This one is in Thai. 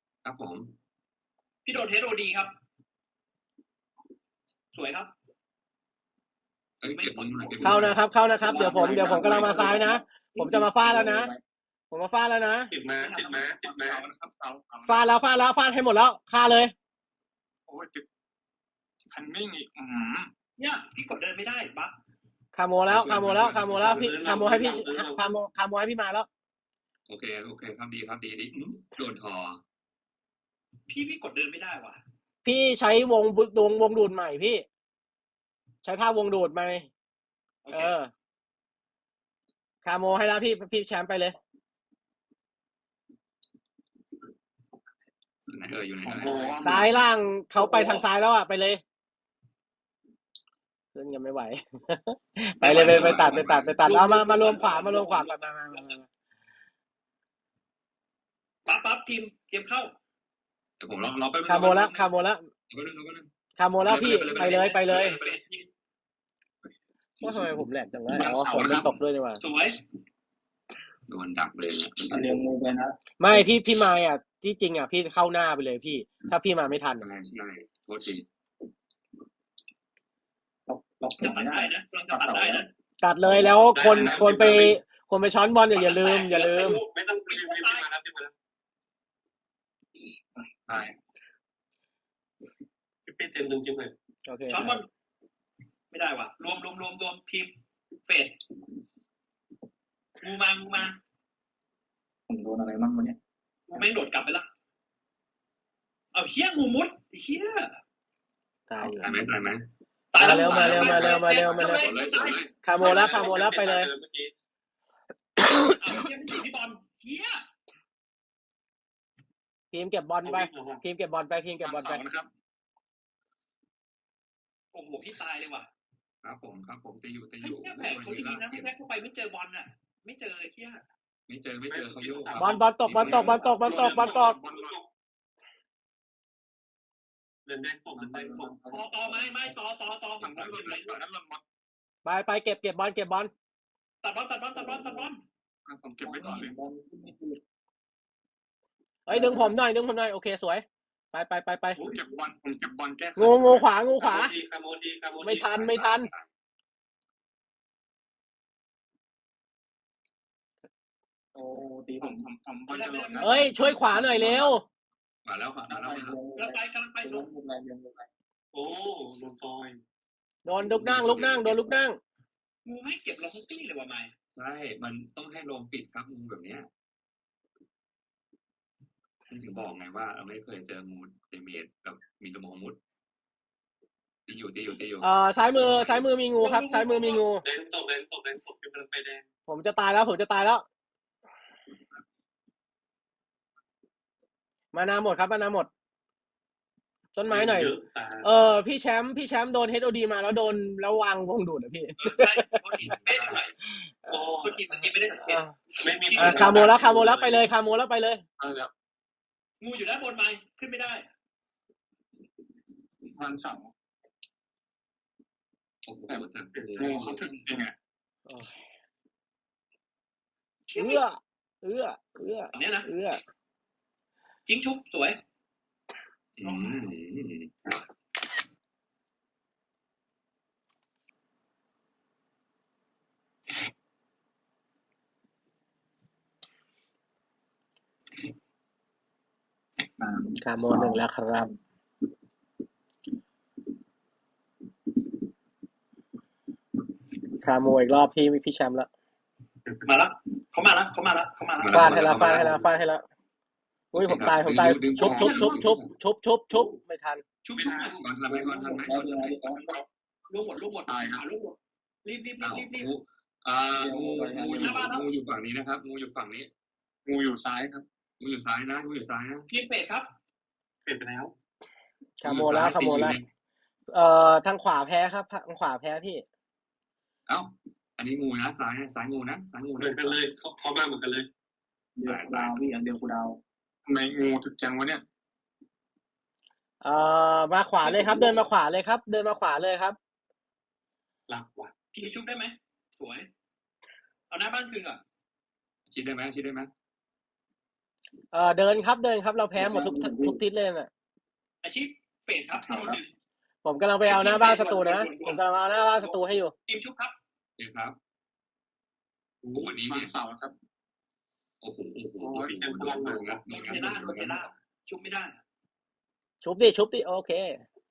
ครับผม พี่โดนเทสโอดีครับ สวยครับ เอ้ยเก็บงูหน่อยก็บงูเข้านะครับ เข้านะครับ เดี๋ยวผม เดี๋ยวผมกำลังมาซ้ายนะ ผมจะมาฟาดแล้วนะ ผมมาฟาดแล้วนะ ติดมาติดมาติดมาเสานะครับเสาเสาฟาดแล้วฟาดแล้วฟาดให้หมดแล้ว ฆ่าเลย โอ้ยติดคันนิ่งอีกอืม เนี่ยพี่กดเดินไม่ได้บั๊กคาโมแล้วคาโมแล้วคาโมแล้วพี่คาโมให้พี่คาโมคาโมให้พี่มาแล้ว โอเคโอเคครับดีครับดีดีอื้อโดนทอพี่พี่กดเดินไม่ได้ว่ะ พี่ใช้วงบุดวงวงดูดใหม่พี่ ใช้ท่าวงดูดไหมโอเอเคอคาโมให้แล้วพี่พี่แชมป์ไปเลยไหนเอออยู่ไหนโอ้เอโหอซ้ายล่างเขาไปทางซ้ายแล้วอะไปเลย ขึ้นกันไม่ไหว ไปเลยไปไปตัดไปตัดไปตัดเอามามารวมขวามารวมขวากันมามามามาปั๊บปั๊บทีมเกมเข้าเดี๋ยวผมรอรอไปคาโมแล้วคาโมแล้วก็นึงก็นึงคาโมแล้วพี่ไปเลยไปเลยไปเลยทีมว่าทำไมผมแหลกจังวะอ๋อฝนมันตกด้วยนี่หว่าสวยโดนดักเลยนะเอาเรียงงูไปนะไม่พี่พี่มายอะที่จริงอะพี่เข้าหน้าไปเลยพี่ ถ้าพี่มาไม่ทันอะใช่ใช่โทษที ล็อกล็อกหัจะวตัไม่ดได้ได้นะกำลังจะตัดได้นะตัดเลยแล้วคนคนไป คนไปช้อนบอลอย่าอย่าลืม อย่าลืมไม่ต้องรีบรีบมาแล้วรีบมาแล้วใช่พี่เต็มหนึ่งจริงเลยโอเคช้อนบอลไม่ได้ว่ะ รวมรวมรวมรวมทีมเฟดงูมางูมาผมโดนอะไรบ้างวันนี้งูแม่งโดดกลับไปละเอาเฮี้ยงูมุดเฮี้ยตายอยู่ตายไหมตายไหมตายแล้ว มาเร็วมาเร็วมาเร็วมาเร็วมาเร็วจบเลยจบเลยคาโมแล้วคาโมแล้วไปเลยเมื่อกี้เอาเฮี้ยไม่อยู่ที่บอลเฮี้ยทีมเก็บบอลไปทีมเก็บบอลไปทีมเก็บบอลไปเสานะครับโอ้โหพี่ตายเลยว่ะครับผมครับผมจะอยู่จะไอ้อยู่เฮี้ยแผนเขาดีนะพี่แพ็คเข้าไปไม่เจอบอลน่ะ ไม่เจอไอ้เฮี้ยไม่เจอไม่เจอเขาโยกบอลบอลตกบอลตกบอลตกบอลตกบอลตกบอลหล่น เดินแดงตกเดินแดงตกต่อต่อไม่ไม่ต่อต่อต่อหลังนั้นหล่นหลังนั้นหล่นหมดไปไปเก็บเก็บบอลเก็บบอลตัดบอลตัดบอลตัดบอลตัดบอลอะผมเก็บไว้ก่อนเลยบอลขึ้นไม่ถูกเอ้ยดึงผมหน่อยดึงผมหน่อยโอเคสวย ไปไปไปไปผมเก็บบอลผมเก็บบอลแก้ไขงูงูขวางูขวาดีคาโมดีคาโมดีไม่ทันไม่ทันโอ้ตีผผมมผมผมบอลจะหล่นนะเอ้ยช่วยขวาหน่อยเร็ว มาแล้วมาแล้วไปมาเรีแล้วยงกำลังไปกำลังไปลเรียงงงูไปเรียงงูไปโอ้ลงซอยโดนลุกนั่งลุกนั่งโดนลุกนั่งงูไม่เก็บเราทุกตี้เลยว่ะไม่ใช่ มันต้องให้ลมปิดครับงูแบบเนี้ยถึงบอกไงว่าเราไม่เคยเจองูเดเมจกับมีตะโมมุดที่อยู่ที่อยู่ที่อยู่เอ่อซ้ายมือซ้ายมือมีงูครับซ้ายมือมีงูแดงตกแดงตกแดงตกเป็นไปแดงผมจะตายแล้วผมจะตายแล้ว มานาหมดครับมานาหมด ต้นไม้หน่อยเยอะตาเออ พี่แชมป์พี่แชมป์โดนเฮดโอดีมาแล้วโดนแล้ววางวงดูดอะพี่เออใช่เขาทีไม่เท่าไหร่โอ้เขาทีมันทีไม่ได้สังเกตอะไม่มีอะคาโมแล้วคาโมแล้วไปเลยคาโมแล้วไปเลยเอาแล้วงูอยู่ด้านบนไหมขึ้นไม่ได้วันเสาร์โอ้โหแต่แต่งูเขาถึงจริงไงเอื้อเอื้อเอื้ออันเนี้ยนะเอื้อ จิ้งชุบสวยอืมคาโมหนึ่งแล้วครับ คาโมอีกรอบพี่พี่แชมป์แล้วมาแล้วเขามาแล้วเขามาแล้วเขามาแล้วฟาดให้แล้วฟาดให้แล้วฟาดให้แล้ว อุ้ยผมตายผมตายชุบชุบชุบชุบชุบชุบชุบไม่ทันชุบไม่ชุบได้ก่อนทำไหมก่อนทันไหมแล้วเดี๋ยวเดี๋ยวเดี๋ยวลูกหมดลูกหมดตายครับลูกหมดรีบรีบรีอ้าบวรีบรีบงูอ่างูงูอยู่งูอยู่ฝั่งนี้นะครับงูอยู่ฝั่งนี้งูอยู่ซ้ายครับงูอยู่ซ้ายนะงูอยู่ซ้ายนะพีเป็ดครับเปลี่ยนไปแล้วคาโมแล้วคาโมแล้วเอ่อทางขวาแพ้ครับทางขวาแพ้พี่ เอ้าอันนี้งูนะซ้ายนะซ้ายงูนะซ้ายงูเหมือนกันเลยเขาเขามาเหมือนกันเลยเดี๋ยวกูดาวพี่อันเดียวกูดาว ทำไมงูถึงจังวะเนี่ยเอ่อมาขวาเลยครับ เดินมาขวาเลยครับ เดินมาขวาเลยครับ หลักว่ะพีชุบได้ไหมสวย เอาหน้าบ้านคืนก่อนชิดได้ไหมชิดได้ไหมเอ่อเดินครับเดินครับ เราแพ้หมดทุกทุกทิศเลยน่ะ อาชีพเป็ดครับโดนหนึ่งผมกำลังไปเอาหน้าบ้านศัตรูนะผมกำลังเอาหน้าบ้านศัตรูให้อยู่ทีมชุบครับโอเคครับโอ้โหวันนี้วัเนี่นยเสาร์ครับ โอ้โหโอ้โหโอ้โหโดนโดนนะโดโดนนนะเทล่าโดนเทล่าชุบไม่ได้ ชุบดิชุบดิโอเค